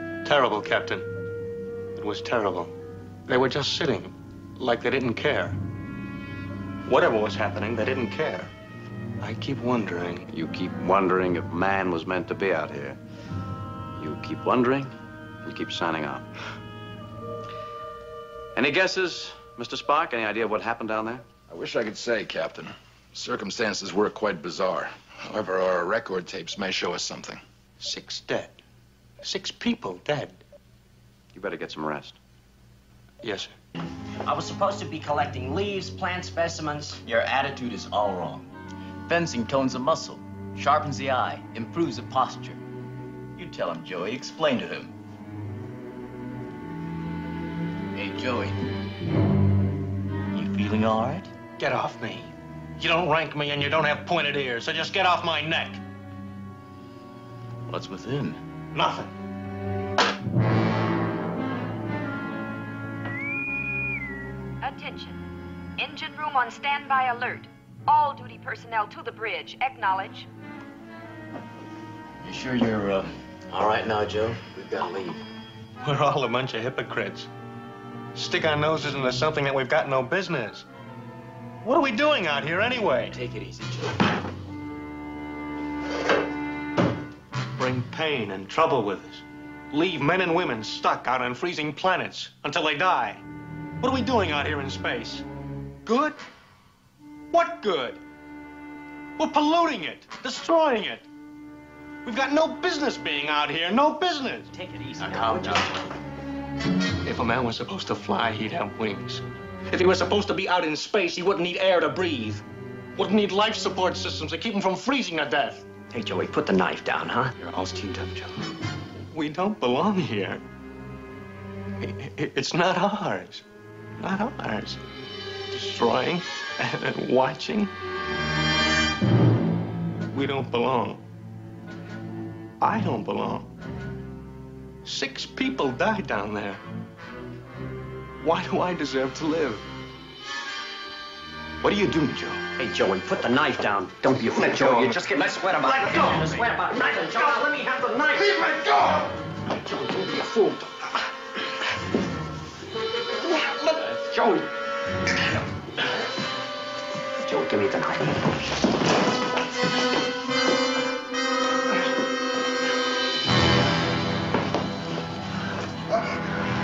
Terrible, Captain. It was terrible. They were just sitting, like they didn't care. Whatever was happening, they didn't care. I keep wondering. You keep wondering if man was meant to be out here. You keep wondering, you keep signing on. Any guesses, Mr. Spock? Any idea of what happened down there? I wish I could say, Captain. Circumstances were quite bizarre. However, our record tapes may show us something. Six dead. Six people dead. You better get some rest. Yes, sir. I was supposed to be collecting leaves, plant specimens. Your attitude is all wrong. Fencing tones the muscle, sharpens the eye, improves the posture. You tell him, Joey. Explain to him. Hey, Joey. You feeling all right? Get off me. You don't rank me and you don't have pointed ears, so just get off my neck. What's within? Nothing. Attention. Engine room on standby alert. All duty personnel to the bridge. Acknowledge. You sure you're, uh, all right now, Joe? We've got to leave. We're all a bunch of hypocrites. Stick our noses into something that we've got no business. What are we doing out here anyway? Take it easy, Joe. Bring pain and trouble with us. Leave men and women stuck out on freezing planets until they die. What are we doing out here in space? Good? What good? We're polluting it, destroying it. We've got no business being out here, no business. Take it easy. Now, now, calm down. If a man was supposed to fly, he'd have wings. If he was supposed to be out in space, he wouldn't need air to breathe. Wouldn't need life support systems to keep him from freezing to death. Hey, Joey, put the knife down, huh? You're all steamed up, Joe. We don't belong here. It's not ours. Not ours. Destroying and watching. We don't belong. I don't belong. Six people died down there. Why do I deserve to live? What are you doing, Joe? Hey, Joey, put the knife down. Don't be a fool, Joey. You're just getting a sweat about Let it. go. You're getting a sweat about nothing, Joey. Let me have the knife. Leave Let go! Joey, don't be a fool. Joey. Joey, give me the knife.